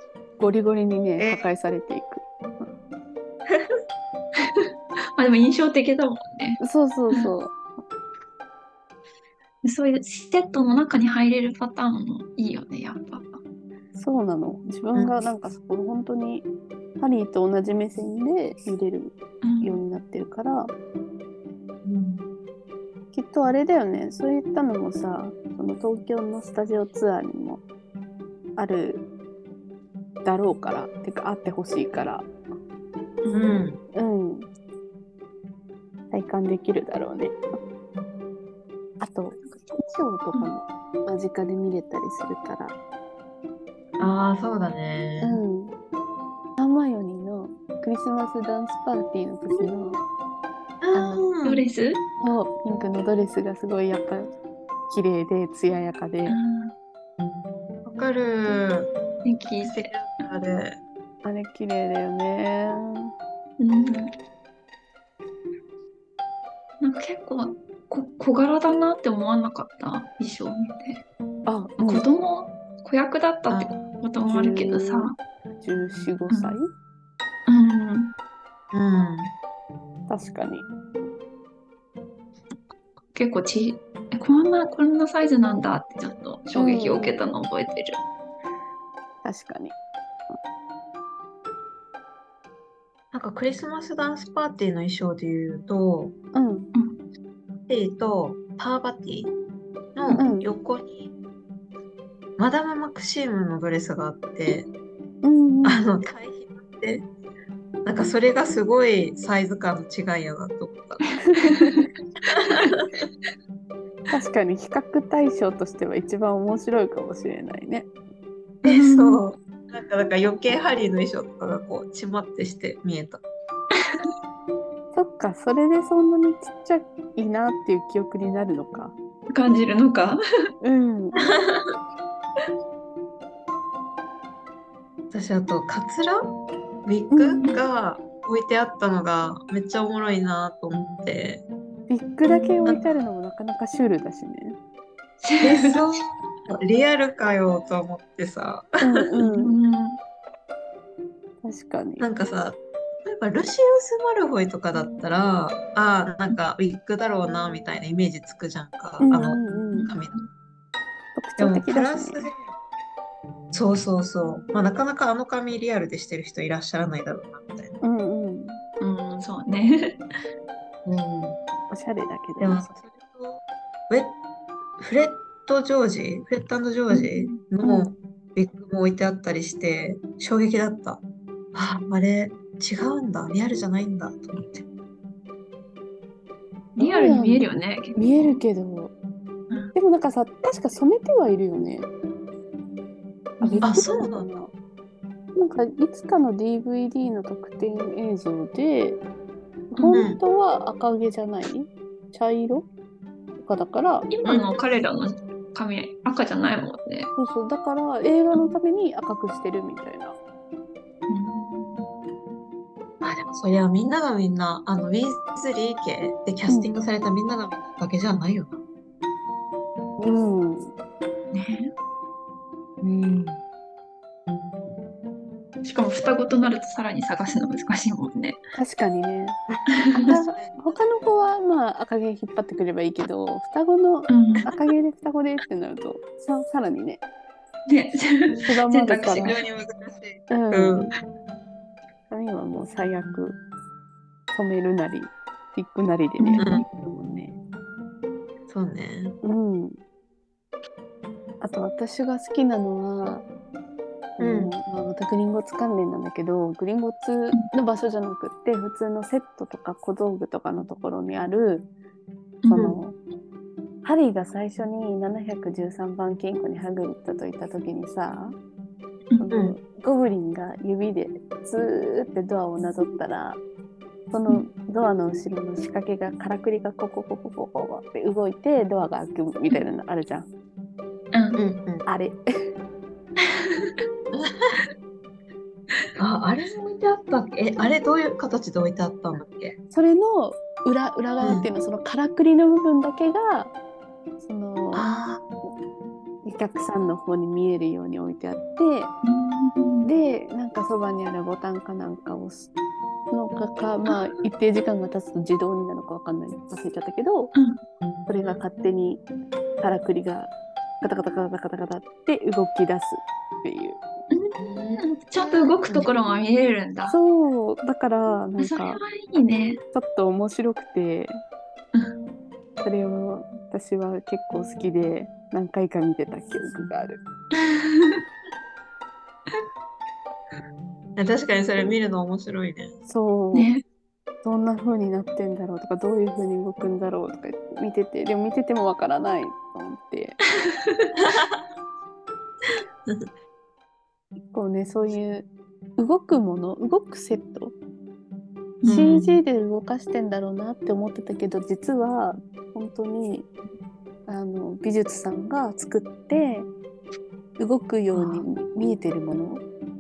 ゴリゴリにねえ破壊されていくまあでも印象的だもんね。そうそうそうそういうセットの中に入れるパターンもいいよね、やっぱ。そうなの自分がなんかそこ本当にハリーと同じ目線で見れるうんようになってるからきっとあれだよねそういったのもさその東京のスタジオツアーにもあるだろうからてかあってほしいからうん。うん。うん体感できるだろうねあと衣装とかも間近で見れたりするからああ、そうだうね。ん。ハーマイオニーのクリスマスダンスパーティーの時の、ドレス、そうピンクのドレスがすごいやっぱ綺麗で艶やかで、うん、わかる。聞いて。あれ。あれ綺麗だよね。うん、なんか結構こ小柄だなって思わなかった衣装見て。あ、子供、子役だったってこともあるけどさ、 14、5歳、うん。うん。確かに。結構ち、えこんな、こんなサイズなんだってちょっと衝撃を受けたのを覚えてる。確かに。なんかクリスマスダンスパーティーの衣装で言うと、うん。ティーとパーバティうんの横に、マダム・マクシームのドレスがあって、うん、うん。あの、対比って、なんかそれがすごいサイズ感の違いやなと思った。確かに比較対象としては一番面白いかもしれないね。え、うんそう。 なんか、なんか余計ハリーの衣装とかがこう、ちまってして見えた。そっか、それでそんなにちっちゃいなっていう記憶になるのか。感じるのか。うん。私、あと、カツラウィッうんグが置いてあったのが、めっちゃおもろいなと思って。ビッグだけ置いてあるのもなかなかシュールだしね。え、そう。 リアルかよと思ってさ。うんうん。 うん。確かに。なんかさ、例えばルシウス・マルフォイとかだったら、ああ、なんかウィッグだろうなみたいなイメージつくじゃんか、うんうあのんうん、髪の。特徴でも的プラだスし、ね。そうそうそう、まあ、なかなかあの髪リアルでしてる人いらっしゃらないだろうなみたいな。うんうん。うん、そうね。うん、おしゃれだけでども。それとウェフレット・ジョージ、フレットジョージうんのウィッグも置いてあったりして、衝撃だった。ああれ、違うんだ、リアルじゃないんだと思って。 リアルに見えるよね。結構見えるけど。でもなんかさ、確か染めてはいるよね。あ、ビッグあそうなんだ。なんかいつかの DVD の特典映像で、本当は赤毛じゃない、茶色とかだから、今の彼らの髪、赤じゃないもんね。そうそう、だから映画のために赤くしてるみたいな。まあでもそりゃみんながみんなあのウィーズリー系でキャスティングされたみんながみんなだけじゃないよな。うん。ね。うん。しかも双子となるとさらに探すの難しいもんね。確かに ね。赤他の子はまあ赤毛引っ張ってくればいいけど、双子のうん。赤毛で双子でってなると、ささらにね、ね。狭まるか選択肢非ら常。に難しい。うんうん。髪はもう最悪染めるなりピックなりでね、うんいくもんね。そうね。うん。あと私が好きなのは、うんあのまあ、またグリンゴッツ関連なんだけどグリンゴッツの場所じゃなくって普通のセットとか小道具とかのところにあるその、ハリーが最初に713番金庫にハグリッドと行った時にさ、うんそのゴブリンが指でツーってドアをなぞったらそのドアの後ろの仕掛けがからくりがココココココって動いてドアが開くみたいなのあるじゃん うんう。んうん。あれあ、あれも置いてあったっけえ、あれどういう形で置いてあったんだっけそれの裏裏側っていうのは、そのからくりの部分だけがそのああ。お客さんの方に見えるように置いてあってうんでなんかそばにあるボタンかなんかを押すのかかまあ一定時間が経つと自動になるのかわかんない忘れちゃったけど、うんそれが勝手にからくりがカタカタカタカタカタって動き出すっていうちゃんと動くところも見れるんだ。そうだからなんそれはかいいね。ちょっと面白くてうそれを私は結構好きで何回か見てた記憶がある。確かにそれ見るの面白いね。そう、ね。どんな風になってんだろうとかどういう風に動くんだろうとか見ててでも見ててもわからないと思って 結構ねそういう動くもの動くセット、うん CG で動かしてんだろうなって思ってたけど実は本当にあの美術さんが作って動くように見えてるもの